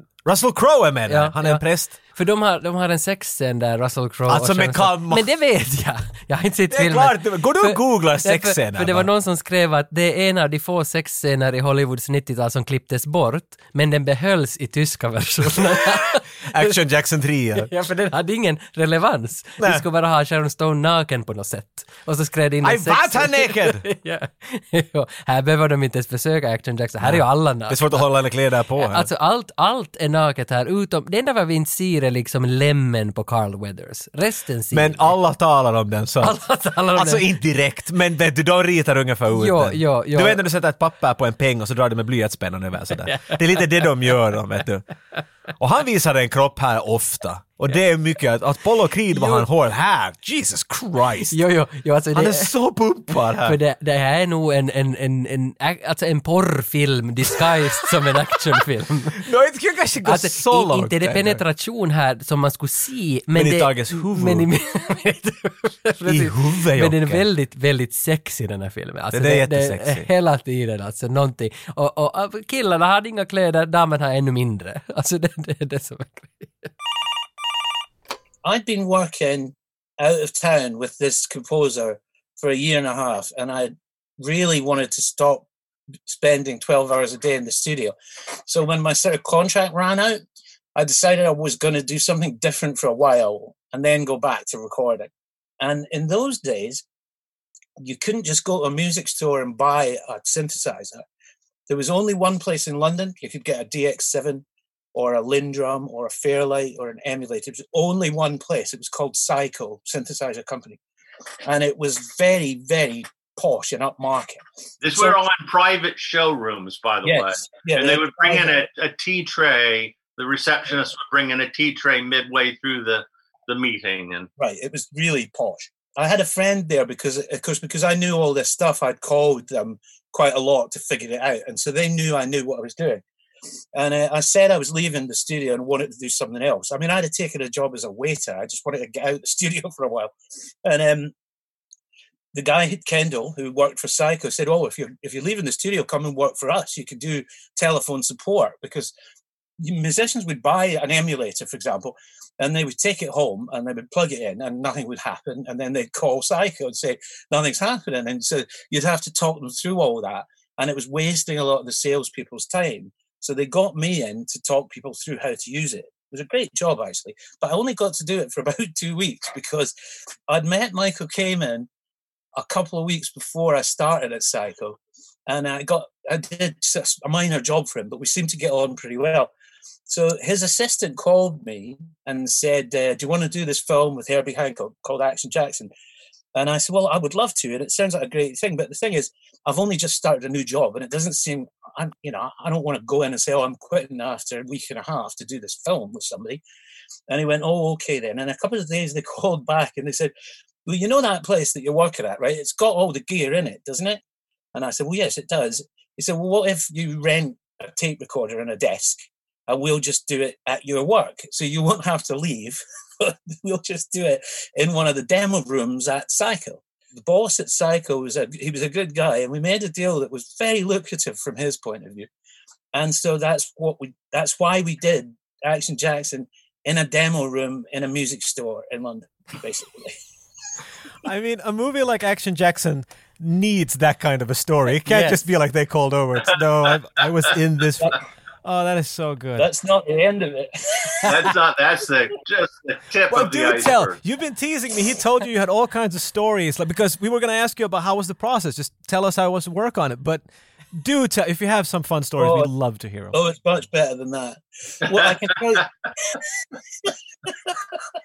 Russell Crowe är med där, Ja, han är ja. en präst. För de har, de har en sexscen där Russell Crowe Alltså, och men Sharon Stone- come on. Men det vet jag! Jag har inte sett Det är filmen. klart, det- går du och För- googlar ja, sexscener För, för det var bara? någon som skrev att det är en av de få sexscener i Hollywoods 90-tal som klipptes bort, men den behölls i tyska versionen. Action Jackson 3. Ja, för den hade ingen relevans. Nej. Vi skulle bara ha Sharon Stone naken på något sätt. Och så skrev det in en I sex- was her naked! ja. Ja, Här behöver de inte ens försöka Action Jackson, här är ju alla Det är nakna. svårt att hålla alla kläder på. här. Alltså allt, allt är naket här, utom, det enda vad vi inte ser är liksom lämmen på Carl Weathers. Resten ser Men alla talar om den så. Alla talar om alltså den. inte direkt, men vet du, de ritar ungefär ut Jo, den. jo, jo. Du vet när du sätter ett papper på en peng och så drar du med blyertsspennan över sådär. Det är lite det de gör de, vet du. Och han visar en kropp här ofta. Och det är mycket att, att Polo Creed vad Jo. han har här, Jesus Christ! Jo, jo, jo alltså Han det, är så pumpad här! för det, det här är nog en, en, en, en, alltså en porrfilm disguised som en actionfilm. No, det kan kanske gå Alltså, så i, långt. inte är det tänker jag. penetration här som man skulle se, men, Men i det, Tages huvud. Men i, men I huvudet, Men den är Jocke. väldigt, väldigt sexig den här filmen. Alltså, Den är Det jättesexig. är hela tiden alltså någonting. Och, och, och killarna har inga kläder, damen har ännu mindre. Alltså det, det är det som är grejen. I'd been working out of town with this composer for a year and a half, and I really wanted to stop spending 12 hours a day in the studio. So when my sort of contract ran out, I decided I was going to do something different for a while and then go back to recording. And in those days, you couldn't just go to a music store and buy a synthesizer. There was only one place in London you could get a DX7 or a Lindrum or a Fairlight or an emulator. It was only one place. It was called Psycho Synthesizer Company. And it was very, very posh and upmarket. This were all in private showrooms, by the way. Yeah, Oh, and they would bring in private. a, a tea tray. The receptionist would bring in a tea tray midway through the, the meeting. And Right. It was really posh. I had a friend there because, of course, because I knew all this stuff, I'd called them quite a lot to figure it out. And so they knew I knew what I was doing. And uh, I said I was leaving the studio and wanted to do something else. I mean, I'd have taken a job as a waiter. I just wanted to get out of the studio for a while. And um, the guy, Kendall, who worked for Psycho, said, "Oh, if you're if you're leaving the studio, come and work for us. You could do telephone support because musicians would buy an emulator, for example, and they would take it home and they would plug it in and nothing would happen. And then they'd call Psycho and say, nothing's happening. And so you'd have to talk them through all that. And it was wasting a lot of the salespeople's time. So they got me in to talk people through how to use it. It was a great job, actually. But I only got to do it for about two weeks because I'd met Michael Kamen a couple of weeks before I started at Psycho. And I got, I did s- a minor job for him, but we seemed to get on pretty well. So his assistant called me and said, uh, Do you want to do this film with Herbie Hancock called Action Jackson? And I said, Well, I would love to. And it sounds like a great thing. But the thing is, I've only just started a new job and it doesn't seem, I'm, you know, I don't want to go in and say, Oh, I'm quitting after a week and a half to do this film with somebody. And he went, Oh, okay then. And a couple of days they called back and they said, Well, you know that place that you're working at, right? It's got all the gear in it, doesn't it? And I said, Well, yes, it does. He said, Well, what if you rent a tape recorder and a desk? and we'll just do it at your work. So you won't have to leave. we'll just do it in one of the demo rooms at Psycho. The boss at Psycho was a he was a good guy, and we made a deal that was very lucrative from his point of view. And so that's what we that's why we did Action Jackson in a demo room in a music store in London, basically. I mean, a movie like Action Jackson needs that kind of a story. It can't Yes. just be like they called over. It's, no, I, I was in this. Oh, that is so good. that's not the end of it. that's not, that's the, just the tip Well, of the do tell. iceberg. You've been teasing me. He told you you had all kinds of stories, like because we were going to ask you about how was the process. Just tell us how it was to work on it. But do tell if you have some fun stories. Oh. We'd love to hear them. Oh, it's much better than that. Well, I can tell you,